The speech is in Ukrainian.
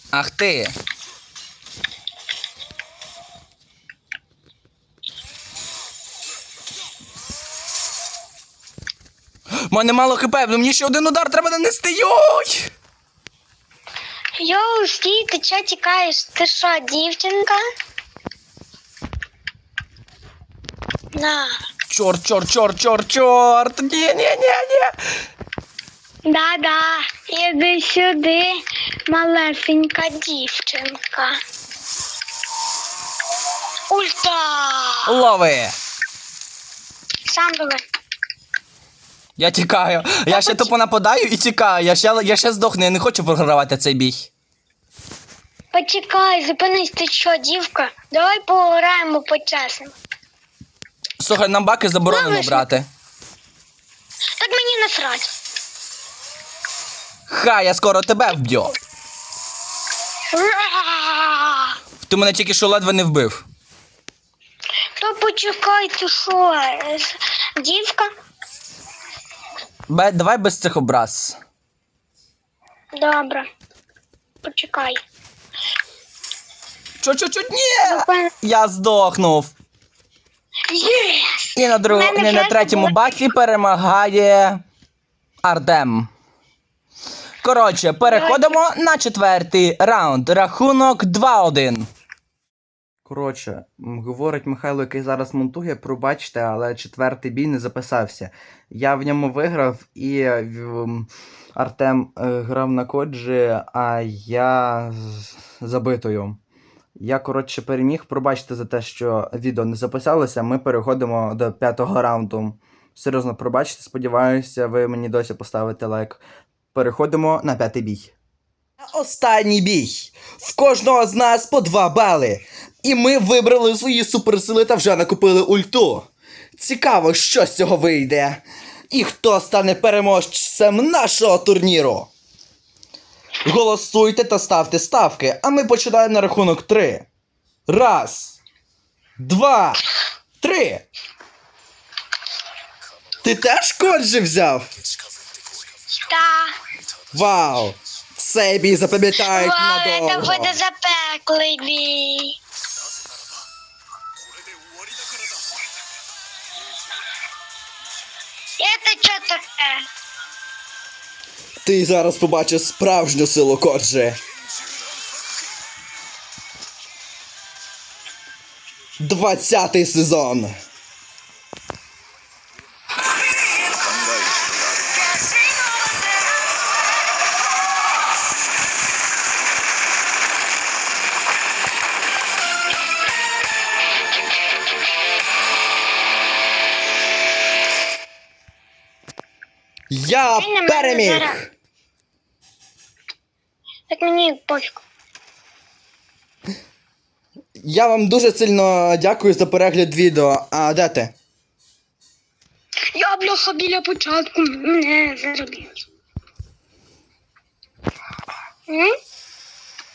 Ах ти. У мене мало хп, але мені ще один удар треба нанести. Йой! Йоу, стій, ти чого тікаєш? Ти що, дівчинка? На. Чорт, чорт, чорт, чорт, чорт. Ні, ні, ні, ні. Да-да, іди сюди, малесенька дівчинка. Ульта! Лови! Сам давай. Я тікаю. Я ще тупо нападаю і тікаю. Я ще, я ще здохну, я не хочу програвати цей бій. Почекай, зупинись, ти що, дівка? Давай пограємо по-чесному. Слухай, нам баки заборонено Ловиш? брати. Так мені насрать. Ха, я скоро тебе вб'ю. Ура! Ти мене тільки що ледве не вбив. То почекай, ти що? е, Дівка? Бе, давай без цих образ. Добре. Почекай. Чо-чо-чо, ні! Зупин- Я здохнув. Єс! І на, друг... Мене і на третьому було- бакі перемагає Артем. Коротше, переходимо на четвертий раунд. Рахунок 2-1. Коротше, говорить Михайло, який зараз монтує, пробачте, але четвертий бій не записався. Я в ньому виграв і Артем е, грав на коджі, а я забитою. Я, коротше, переміг. Пробачте за те, що відео не записалося. Ми переходимо до п'ятого раунду. Серйозно, пробачте, сподіваюся, ви мені досі поставите лайк. Переходимо на п'ятий бій. Останній бій. В кожного з нас по два бали. І ми вибрали свої суперсили та вже накупили ульту. Цікаво, що з цього вийде. І хто стане переможцем нашого турніру. Голосуйте та ставте ставки, а ми починаємо на рахунок три. Раз. Два. Три. Ти теж коджі взяв? Та. Вау! Цей бій запам'ятають Вау, це надовго. буде запеклий бій. Это що таке? Ти зараз побачиш справжню силу Коджі. Двадцятий сезон. Я Ти на мене переміг! Так мені пофіг. Я вам дуже сильно дякую за перегляд відео. А де ти? Я бляха біля початку мене заробив.